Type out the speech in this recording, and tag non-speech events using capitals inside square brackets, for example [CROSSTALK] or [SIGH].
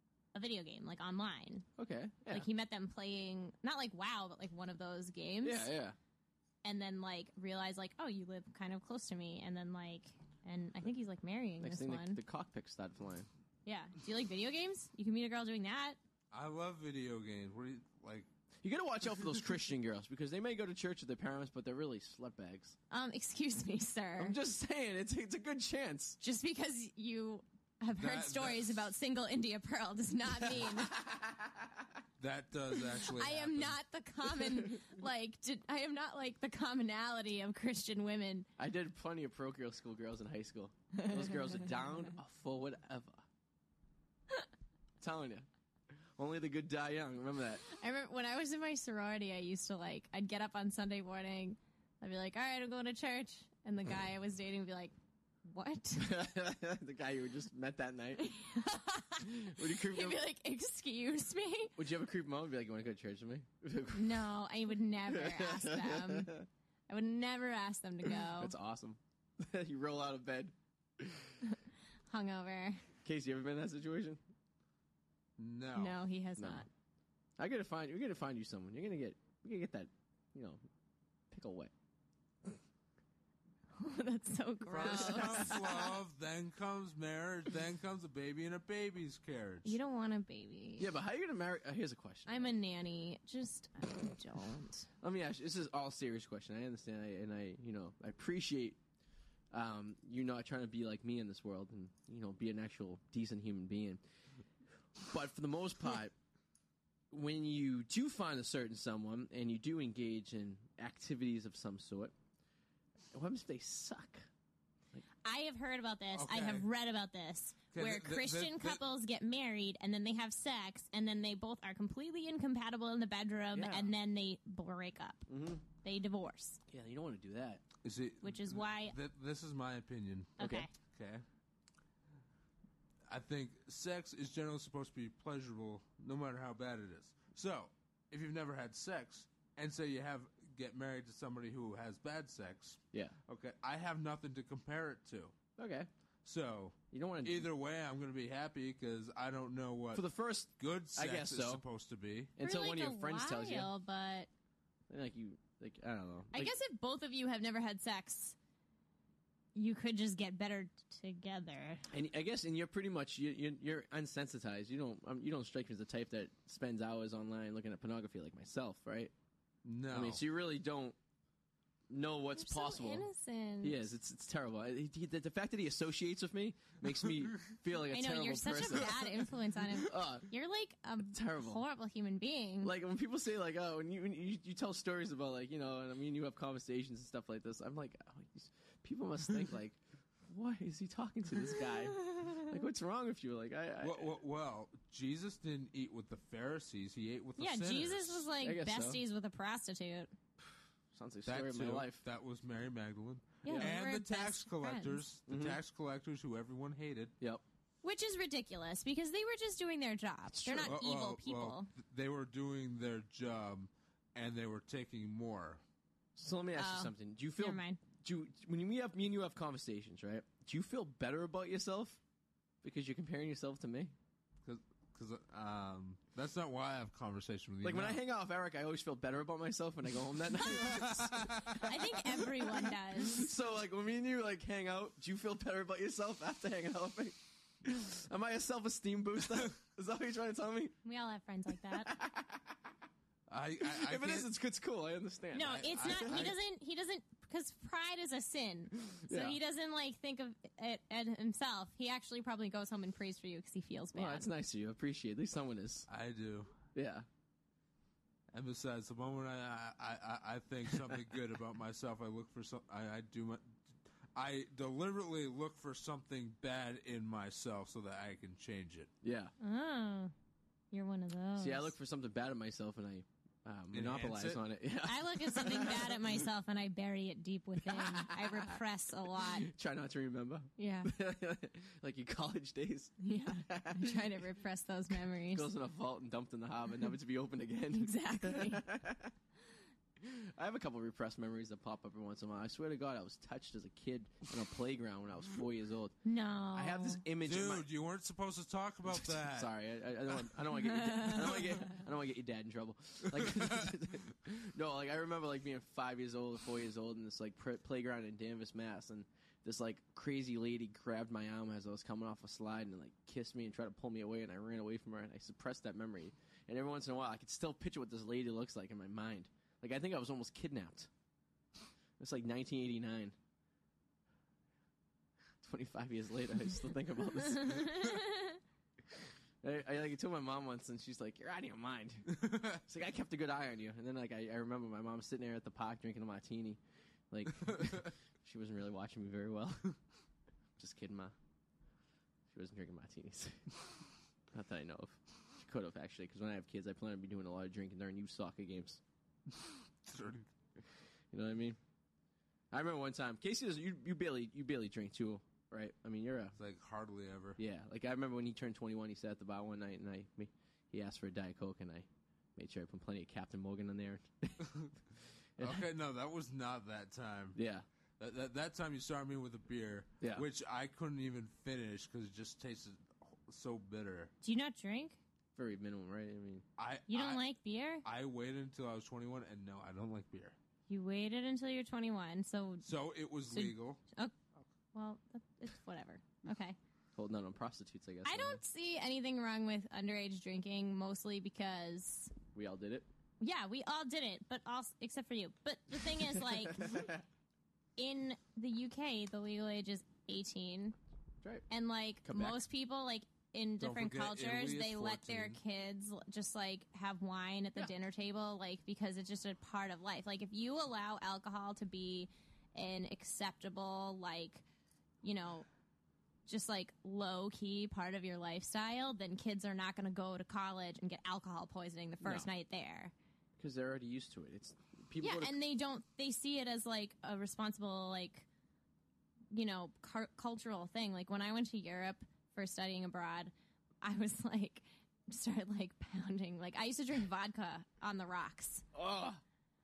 a video game, like online. Okay, yeah, Like he met them playing not like WoW, but like one of those games. yeah, yeah. And then like realized like, oh, you live kind of close to me. And then like, and I think he's like marrying Next this thing, one. the, the cockpit started flying. yeah. Do you like video games? You can meet a girl doing that. I love video games. What do you, like? You gotta watch out for those Christian girls because they may go to church with their parents, but they're really slutbags. Um, [LAUGHS] excuse me, sir. I'm Just, just saying, it's it's a good chance. because you have heard That- stories that- about single India Pearl [LAUGHS] does not mean That does actually. I happen. am not the [LAUGHS] common like d- I am not like the commonality of Christian women. I did plenty of parochial school girls in high school. Those girls are down or for whatever. telling you. Only the good die young. Remember that. I remember when I was in my sorority, I used to like, I'd get up on Sunday morning, I'd be like, all right, I'm going to church. And the Hmm. guy I was dating would be like, [LAUGHS] what? [LAUGHS] [LAUGHS] the guy you just met that night. would you [LAUGHS] creep He'd him? be like, excuse me? Would you ever creep him out and be like, "You want to go to church with me?" [LAUGHS] No, I would never ask [LAUGHS] them. I would never ask them to go That's awesome. [LAUGHS] you roll out of bed. hungover. Casey, you ever been in that situation? No. No, he has No. not. [LAUGHS] I gotta find. We're gonna find you someone. You're gonna get. You're gonna get that. You know, pickle wet. Oh, That's so First gross. [LAUGHS] comes love, then comes marriage, then comes a baby in a baby's carriage. You don't want a baby. Yeah, but how are you gonna marry? Uh, here's a question. I'm a nanny. Just, I don't. Let me ask you. This is all serious question. I understand, I, and I, you know, I appreciate um, you not trying to be like me in this world, and you know, be an actual decent human being. But for the most part, [LAUGHS] when you do find a certain someone and you do engage in activities of some sort, what happens if they suck? I have heard about this. I Okay. have read about this. Okay, where th- th- Christian th- th- couples get married and then they have sex and then they both are completely incompatible in the bedroom Yeah. and then they break up. Mm-hmm. Mhm. They divorce, Yeah, you don't want to do that. Is it- which is why. Mm-hmm. Th- this is my opinion. Okay. Okay. Okay. I think sex is generally supposed to be pleasurable no matter how bad it is. So, if you've never had sex and say you have get married to somebody who has bad sex, Yeah. okay, I have nothing to compare it to. Okay. So, You don't want to either way, I'm going to be happy because I don't know what for the first good I sex guess is so. supposed to be. for, until one like, of your a friends tells you, while, But like you, like I don't know. I Like, guess if both of you have never had sex you could just get better together. And I guess, and you're pretty much you, you're, you're unsensitized. You don't um, you don't strike me as the type that spends hours online looking at pornography like myself, right? No. I mean, so you really don't know what's You're so possible. innocent. He is. It's it's terrible. I- he- he- the, the fact that he associates with me makes [LAUGHS] me feel like a I know terrible you're such person. a [LAUGHS] bad influence on him. Uh, You're like a [LAUGHS] Terrible. horrible human being. like when people say like oh and you, when you you tell stories about like you know and I mean you have conversations and stuff like this I'm like oh, he's- people must [LAUGHS] think like why is he talking to this guy like what's wrong with you like I, I Well, well, well, Jesus didn't eat with the Pharisees. He ate with the yeah, sinners. Jesus was like I guess so. besties with a prostitute. sounds like a that story of my too. life That was Mary Magdalene. Yeah, they and were the tax best collectors. Mm-hmm. The tax collectors who everyone hated. yep Which is ridiculous because they were just doing their job. They're not Uh, Well, evil well, people. well, th- they were doing their job and they were taking more. so let me ask you Oh. something do you feel Never mind. do you, when we have me and you have conversations right do you feel better about yourself because you're comparing yourself to me Because um, that's not why I have conversation with you. like when now. I hang out with Eric I always feel better about myself when I go home that [LAUGHS] night. I think [LAUGHS] everyone does. So like when me and you like hang out, do you feel better about yourself after hanging out with me? Am I a self esteem booster? [LAUGHS] Is that what you're trying to tell me? We all have friends like that. I, I, I [LAUGHS] if it is, can't- it's, it's cool. I understand. No, I- it's I- not. I- he doesn't. He doesn't because pride is a sin. So Yeah. he doesn't like think of it, at himself. He actually probably goes home and prays for you because he feels bad. Well, that's oh, nice of you. I appreciate. it. At least someone is. I do. Yeah. And besides, the moment I I, I, I think something good about myself, I look for some. I, I do my. I deliberately look for something bad in myself so that I can change it. Yeah. Oh, you're one of those. See, I look for something bad at myself and I um, Enhance monopolize it? on it. [LAUGHS] Yeah. I look at something bad at myself and I bury it deep within. I repress a lot. [LAUGHS] Try not to remember. Yeah, like your college days. [LAUGHS] yeah. I try to repress those memories. Goes in a vault and dumped in the harbor, never to be opened again. Exactly. [LAUGHS] I have a couple repressed memories that pop up every once in a while. I swear to God, I was touched as a kid on a playground when I was four years old. No, I have this image. in my- Dude, you weren't supposed to talk [LAUGHS] about that. Sorry, I, I I don't. Want, I don't want to get. your da- I don't want to get. I don't want to get your dad in trouble. Like, [LAUGHS] no, like I remember like being five years old, or four years old, in this like pr- playground in Danvers, Mass, and this like crazy lady grabbed my arm as I was coming off a slide and like kissed me and tried to pull me away, and I ran away from her, and I suppressed that memory. And every once in a while, I could still picture what this lady looks like in my mind. Like I think I was almost kidnapped. It's like 1989. 25 years later, I still think about this. I, I like I told my mom once, and she's like, "You're out of your mind." It's like I kept a good eye on you, and then like I, I remember my mom sitting there at the park drinking a martini, like she wasn't really watching me very well. [LAUGHS] Just kidding, ma. She wasn't drinking martinis. [LAUGHS] Not that I know of. She could have actually, because when I have kids, I plan to be doing a lot of drinking during youth soccer games. You know what I mean? I remember one time, Casey, doesn't- you you barely you barely drink too, right? I mean, you're a It's like hardly [LAUGHS] ever. yeah, like I remember when he turned 21, he sat at the bar one night and I me, he asked for a Diet Coke and I made sure I put plenty of Captain Morgan in there. Okay, no, that was not that time. [LAUGHS] yeah. That, that, that time you saw me with a beer, Yeah. which I couldn't even finish because it just tasted so bitter. Do you not drink? Very minimum, right? I mean, I You don't I- like beer? I waited until I was 21, and no, I don't like beer. You waited until you're 21, so So it was So- legal. oh, well, that- it's whatever. Okay. holding out on prostitutes, I guess. I don't see anything wrong with underage drinking, mostly because We all did it. yeah, we all did it, but also except for you. But the thing [LAUGHS] is, like in the UK, the legal age is 18, That's right. and like Quebec. most people, like in Don't different forget, cultures, Italy is they let their 14. kids l- just like have wine at the dinner table, like because it's just a part of life. Like if you allow alcohol to be an acceptable, like you know, just like low key part of your lifestyle, then kids are not going to go to college and get alcohol poisoning the first No. night there. Because they're already used to it. It's people. Yeah, go to, and they don't. They see it as like a responsible, like you know, car- cultural thing. Like when I went to Europe for studying abroad, I was [LAUGHS] like started like pounding. Like I used to drink vodka on the rocks, oh,